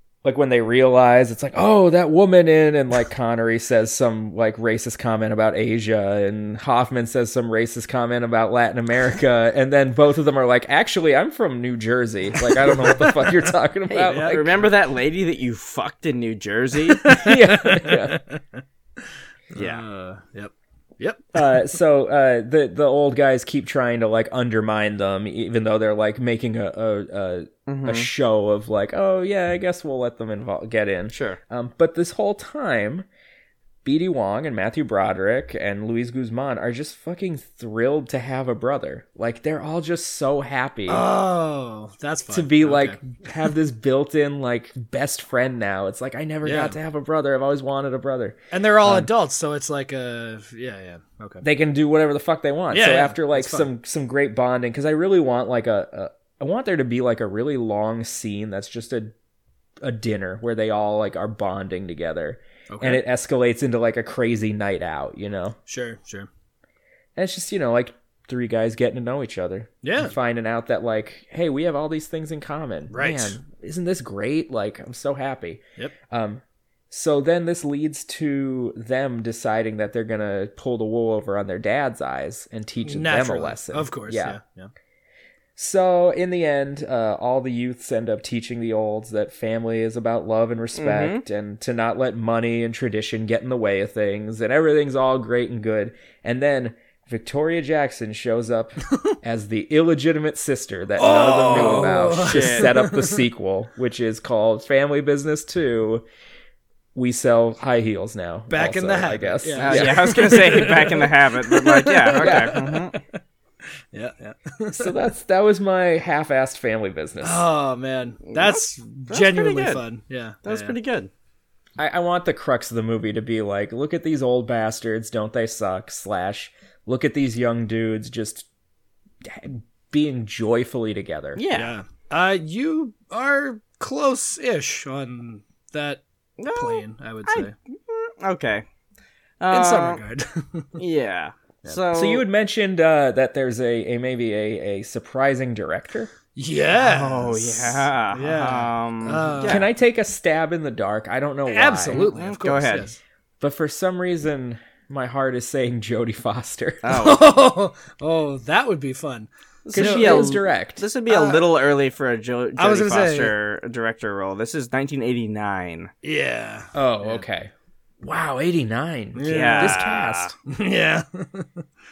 like when they realize it's like oh that woman in and like Connery says some like racist comment about Asia and Hoffman says some racist comment about Latin America and then both of them are like actually I'm from New Jersey like I don't know what the fuck you're talking about Hey, like, remember that lady that you fucked in New Jersey yeah, yeah. yeah Uh, yep. Yep. Uh, so uh, the the old guys keep trying to like undermine them even though they're like making a a, a, a Mm-hmm. show of like oh yeah I guess we'll let them invol- get in sure Um, but this whole time, B.D. Wong and Matthew Broderick and Luis Guzman are just fucking thrilled to have a brother. Like they're all just so happy Oh, that's fun. to be Okay. like have this built-in like best friend now. It's like I never Yeah. got to have a brother. I've always wanted a brother. and they're um, all adults, so it's like a yeah, yeah, okay. They can do whatever the fuck they want. Yeah, so yeah, after like it's fun. some some great bonding, because I really want like a, a I want there to be like a really long scene that's just a a dinner where they all like are bonding together. Okay. And it escalates into like a crazy night out, you know? Sure, sure. And it's just, you know, like three guys getting to know each other. Yeah. And finding out that, like, hey, we have all these things in common. Right. Man, isn't this great? Like, I'm so happy. Yep. Um, so then this leads to them deciding that they're going to pull the wool over on their dad's eyes and teach them Naturally. a lesson. Of course, yeah. yeah. So in the end, uh, all the youths end up teaching the olds that family is about love and Mm-hmm. respect, and to not let money and tradition get in the way of things, and everything's all great and good. And then Victoria Jackson shows up as the illegitimate sister that none of them Oh, knew about to set up the sequel, which is called Family Business Two. We sell high heels now. Back in also, the I habit, guess. yeah. Uh, yeah. I was gonna say back in the habit, but like, yeah, okay. mhm. Yeah, yeah. So that's that was my half-assed family business. Oh man, that's, that's genuinely pretty good. fun. Yeah, That was yeah. pretty good. I, I want the crux of the movie to be like, look at these old bastards, don't they suck? Slash, look at these young dudes just being joyfully together. Yeah. Yeah. Uh, you are close-ish on that No, plane, I would say, okay. in some Uh, regard. Yeah. So, So you had mentioned uh, that there's a, a maybe a, a surprising director. yeah. Oh yeah. Yeah. Um, Uh, yeah. Can I take a stab in the dark? I don't know why. Absolutely. Of Go course. ahead. yes. But for some reason, my heart is saying Jodie Foster. Oh. Oh, that would be fun. This Because would she be a- is direct. This would be a little early for a jo- I was Jodie gonna say- Foster director role. This is 1989. Yeah. oh, okay. Wow, 89. Yeah. This cast. yeah.